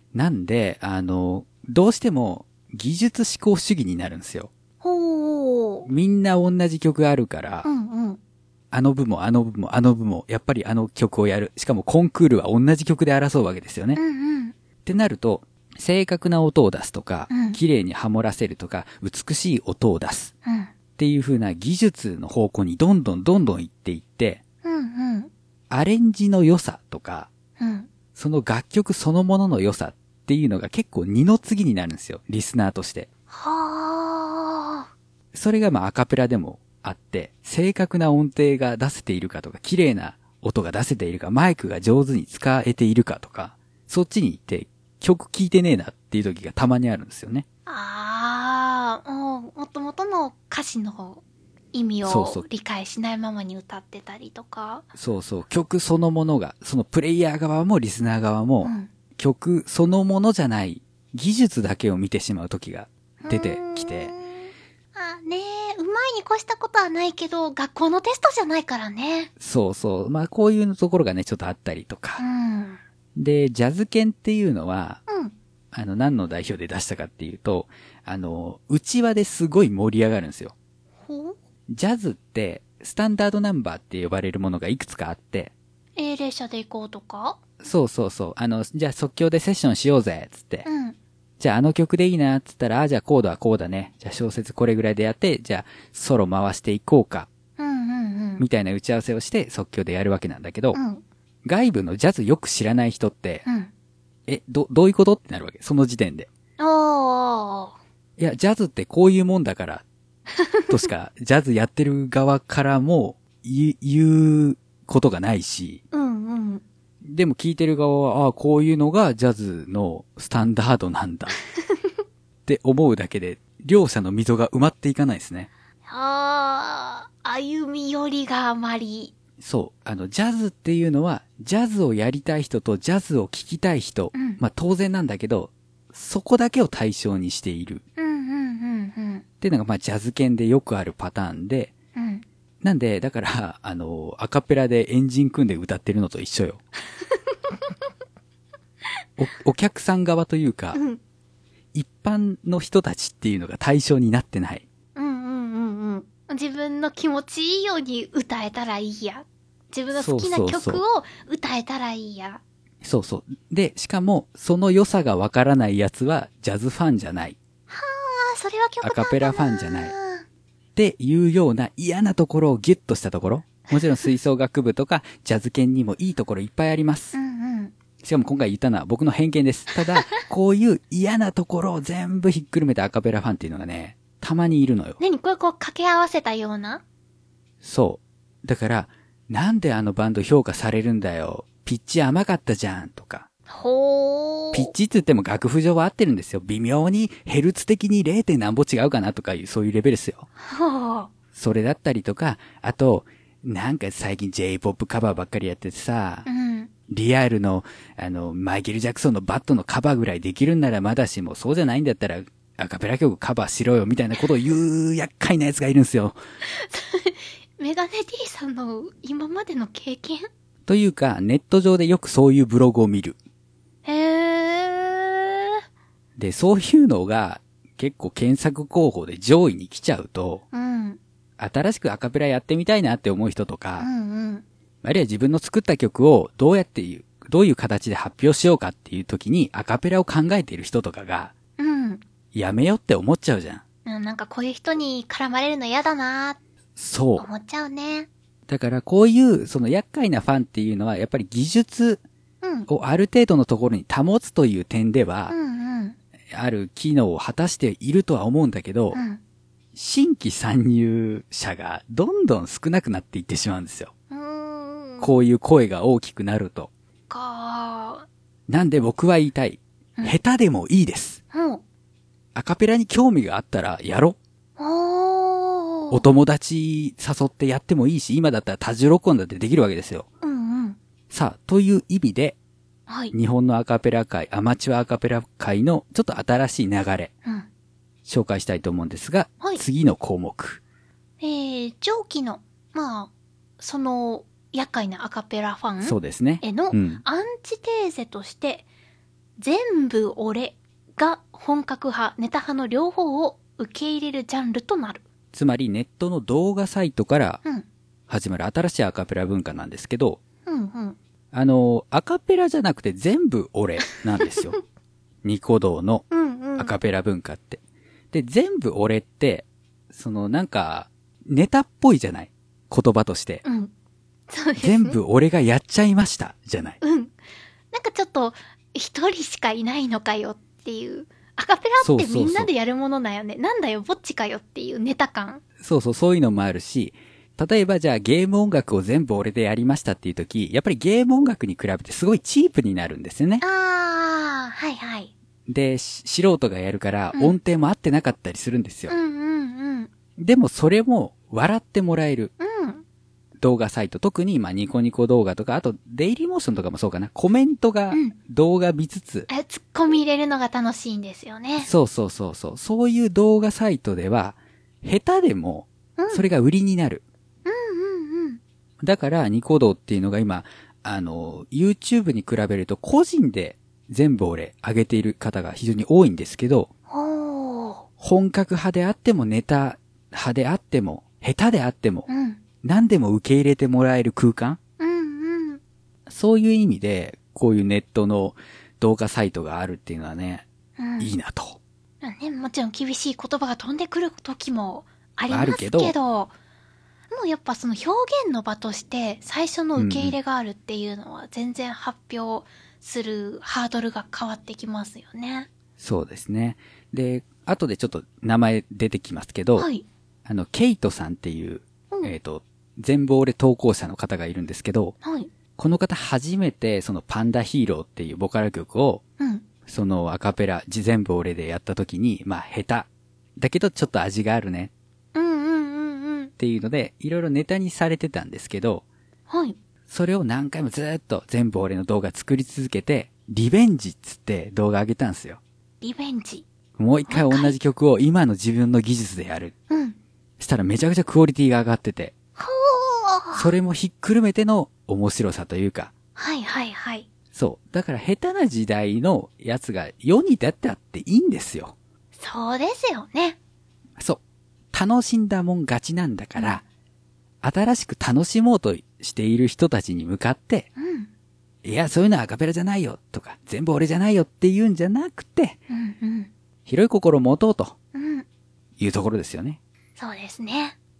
なんで、あの、どうしても技術思考主義になるんですよ。ほう。みんな同じ曲があるから、うんうん。あの部もあの部もあの部も、やっぱりあの曲をやる。しかもコンクールは同じ曲で争うわけですよね。うんうん。ってなると、正確な音を出すとかうん、綺麗にハモらせるとか、美しい音を出すうん。っていう風な技術の方向にどんどんどんどん行っていって、うんうん。アレンジの良さとか、うん。その楽曲そのものの良さっていうのが結構二の次になるんですよ。リスナーとして。はあ。それがまあアカペラでもあって、正確な音程が出せているかとか、綺麗な音が出せているか、マイクが上手に使えているかとか、そっちに行って曲聴いてねえなっていう時がたまにあるんですよね。ああ、もう、もともとの歌詞の意味そうそをう理解しないままに歌ってたりとか。そうそう、曲そのものが、そのプレイヤー側もリスナー側も、うん曲そのものじゃない、技術だけを見てしまう時が出てきてうー、んあ、ねえ、うまいに越したことはないけど、学校のテストじゃないからね。そうそう、まあこういうところがね、ちょっとあったりとうか。ん。で、ジャズ犬っていうのは、うん。あの、何の代表で出したかっていうと、あの、内輪ですごい盛り上がるんですよ。ほうジャズって、スタンダードナンバーって呼ばれるものがいくつかあって、英霊者で行こうとかそうそうそう、あの、じゃあ即興でセッションしようぜ、つってう。ん。じゃああの曲でいいな、っつったら、あ、じゃあコードはこうだね。じゃあ小説これぐらいでやって、じゃあソロ回していこうか、うんうんうん。みたいな打ち合わせをして即興でやるわけなんだけど、うん。外部のジャズよく知らない人って、うん。え、ど、どういうことってなるわけ。その時点で。おー。いや、ジャズってこういうもんだ から、としか、ジャズやってる側からも言う、言うことがないし、うんうん。でも聞いてる側は、ああ、こういうのがジャズのスタンダードなん だ。って思うだけで、両者の溝が埋まっていかないですね。あー、歩み寄りがあまり。そう。あの、ジャズっていうのは、ジャズをやりたい人とジャズを聴きたい人、うんまあ当然なんだけど、そこだけを対象にしている。うんうんうんっていうのが、まあジャズ圏でよくあるパターンで、うん。うん。なんで、だから、あの、アカペラでエンジン組んで歌ってるのと一緒よ。お、お客さん側というかう、ん。一般の人たちっていうのが対象になってない。うんうんうんうん。自分の気持ちいいように歌えたらいいや。自分の好きなそうそうそう曲を歌えたらいいや。そうそう。で、しかも、その良さがわからないやつは、ジャズファンじゃない。あー、それは曲アなんだなカペラファンじゃない。っていうような嫌なところをギュッとしたところ。もちろん吹奏楽部とか、ジャズ犬にもいいところいっぱいありまうす。んうん。しかも今回言ったのは僕の偏見です。ただ、こういう嫌なところを全部ひっくるめてアカペラファンっていうのがね、たまにいるのよ。何これこう掛け合わせたようなそう。だから、なんであのバンド評価されるんだよ。ピッチ甘かったじゃん。とか。ほー。ピッチって言っても楽譜上は合ってるんですよ。微妙にヘルツ的に 0. 点何ぼ違うかなとかいう、そういうレベルですよ。ほー。それだったりとか、あと、なんか最近 J-POP カバーばっかりやっててさう、ん。リアルの、あの、マイケル・ジャクソンのバットのカバーぐらいできるんならまだしも、そうじゃないんだったら、アカペラ曲カバーしろよ、みたいなことを言う厄介な奴がいるんですよ。メガネ D さんの今までの経験というか、ネット上でよくそういうブログを見る。へえ。で、そういうのが、結構検索候補で上位に来ちゃうと、うん。うん新しくアカペラやってみたいなって思う人とか、うん。あるいは自分の作った曲をどうやっていう、どういう形で発表しようかっていう時にアカペラを考えている人とかが、うん。やめようって思っちゃうじゃん。うんなんかこういう人に絡まれるの嫌だなーってそう。思っちゃうね。だからこういう、その厄介なファンっていうのは、やっぱり技術うん。をある程度のところに保つという点ではう、んうん。ある機能を果たしているとは思うんだけどう、ん。新規参入者がどんどん少なくなっていってしまうんですよ。うーん。こういう声が大きくなると。かなんで僕は言いたい。うん下手でもいいです。ー。うん。アカペラに興味があったらやろう。おー。お友達誘ってやってもいいし、今だったら多重録音だってできるわけですよ。うんうん。さあ、という意味で、はい。日本のアカペラ界、アマチュアアカペラ界のちょっと新しい流れ、うん。紹介したいと思うんですが、はい次の項目。えー、上記の、まあ、その、厄介なアカペラファンそうですね。へのうん。アンチテーゼとして、全部俺が本格派、ネタ派の両方を受け入れるジャンルとなる。つまりネットの動画サイトからうん。始まる新しいアカペラ文化なんですけど、うんうん。あの、アカペラじゃなくて全部俺なんです よ。ニコ動のうんうん。アカペラ文化って。で、全部俺って、そのなんか、ネタっぽいじゃない言葉として。うん。そうですね。全部俺がやっちゃいました、じゃない。うん。なんかちょっと、一人しかいないのかよっていう。アカペそラうそってうそうみんなでやるものだよね。なんだよ、ぼっちかよっていうネタ感。そうそう、そういうのもあるし、例えばじゃあゲーム音楽を全部俺でやりましたっていう時、やっぱりゲーム音楽に比べてすごいチープになるんですよね。あー、はいはい。で、し素人がやるからうん音程も合ってなかったりするんですようん。うんうん。でもそれも笑ってもらえるうん。動画サイト、特に、まあ、ニコニコ動画とか、あと、デイリーモーションとかもそうかな、コメントがうん動画見つつ、え、突っ込み入れるのが楽しいんですよね。そうそうそうそう、そういう動画サイトでは、下手でもうん、それが売りになる。うんうんうん。だから、ニコ動っていうのが今、あの、YouTube に比べると個人で全部俺上げている方が非常に多いんですけど、ほー。本格派であってもネタ派であっても、下手であってもう、ん。何でも受け入れてもらえる空間うんうん。そういう意味で、こういうネットの動画サイトがあるっていうのはね、うん。いいなと。ね、もちろん厳しい言葉が飛んでくる時もありあまるすけけどど、もうやっぱその表現の場として最初の受け入れがあるっていうのは全然発表するハードルが変わってきますよね。そうですね。で、後でちょっと名前出てきますけど、はい。あの、ケイトさんっていう、うんえっ、と、全亡霊投稿者の方がいるんですけど、はい。この方初めてそのパンダヒーローっていうボカロ曲を、うん。そのアカペラ、事前部俺でやった時に、まあ下手。だけどちょっと味があるねうんうんうんうんっ。ていうので、いろいろネタにされてたんですけど、はい。それを何回もずーっと全部俺の動画作り続けて、リベンジっつって動画上げたんですよ。リベンジ。もう一回もう一回同じ曲を今の自分の技術でやる。うん。したらめちゃくちゃクオリティが上がってて、ほー。それもひっくるめての面白さというか、はいはいはい。そう。だから下手な時代のやつが世に出てあっていいんですよ。そうですよね。そう。楽しんだもん勝ちなんだから、新しく楽しもうとしている人たちに向かって、うん。いや、そういうのはアカペラじゃないよとか、全部俺じゃないよっていうんじゃなくて、うんうん。広い心を持とうとうん。いうところですよね。そうですね。